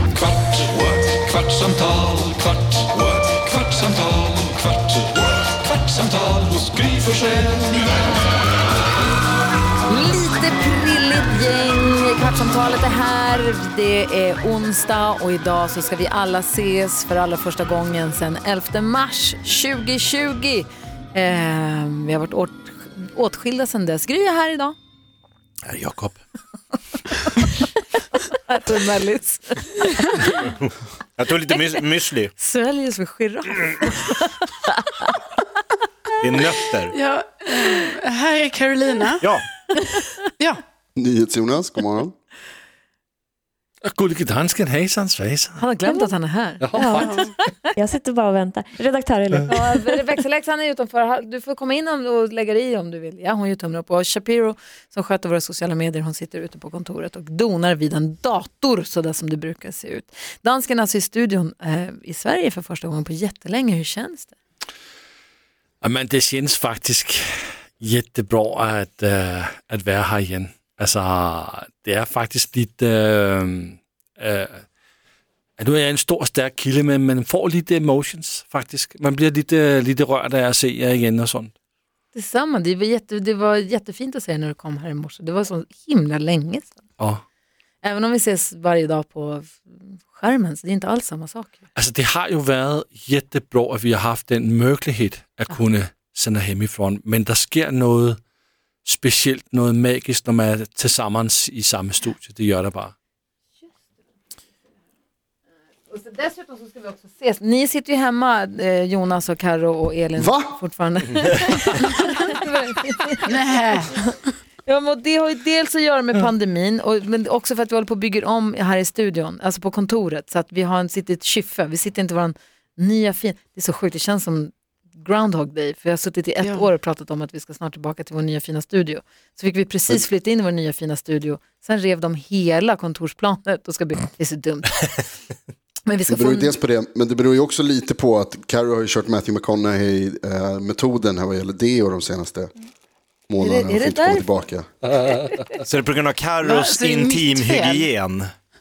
Kvart, what? kvartsamtal, kvart, what? kvartsamtal, kvart, what? kvartsamtal hos Gry Forssell med vänner. Lite prilligt gäng. Kvartsamtalet är här. Det är onsdag och idag så ska vi alla ses för allra första gången sedan 11 mars 2020. Eh, vi har varit åt, åtskilda sedan dess. Gry är här idag. Här är Jakob. Äter mellis. Jag tog lite mys- müsli. Sväljer som en giraff. Det är nötter. Ja, eh, här är Carolina. Ja. Ja. NyhetsJonas, god morgon. Gullige dansken, hejsan svejsan. Han har glömt att han är här. Jag sitter bara och väntar. Redaktör Elin. Ja, växelläxan är utanför. Du får komma in om- och lägga dig i om du vill. Ja, hon gör tummen upp. Och Shapiro som sköter våra sociala medier, hon sitter ute på kontoret och donar vid en dator sådär som det brukar se ut. Dansken alltså i studion eh, i Sverige för första gången på jättelänge. Hur känns det? Ja, Men det känns faktiskt jättebra att, äh, att vara här igen. Alltså, det är faktiskt lite... Äh, äh, nu är jag en stor stark kille, men man får lite emotions faktiskt. Man blir lite, lite rörd av att se er igen och sånt. Detsamma, det var, jätte, det var jättefint att se när du kom här i morse. Det var så himla länge sedan. Ja. Även om vi ses varje dag på skärmen, så det är inte alls samma sak. Alltså, det har ju varit jättebra att vi har haft den möjligheten att kunna sända hemifrån, men det sker något speciellt, något magiskt när man är tillsammans i samma studio. Det gör det bara. Och så dessutom så ska vi också ses. Ni sitter ju hemma, eh, Jonas och Karo och Elin. Va? Fortfarande. Nej. ja, men det har ju dels att göra med pandemin, och, men också för att vi håller på och bygger om här i studion, alltså på kontoret. Så att vi har en, sitter i ett kyffe, vi sitter inte i vår nya fin... Det är så sjukt, det känns som Groundhog Day, för jag har suttit i ett Ja. år och pratat om att vi ska snart tillbaka till vår nya fina studio. Så fick vi precis flytta in i vår nya fina studio, sen rev de hela kontorsplanet och ska bygga. Det är så dumt. Men vi ska Det beror få ju dels på det, men det beror ju också lite på att Carro har ju kört Matthew McConaughey-metoden här vad gäller deo de senaste Är månaderna. det- Mm. är och det får inte komma därför? tillbaka. Så det är på grund Va, av Carros så det är mitt intimhygien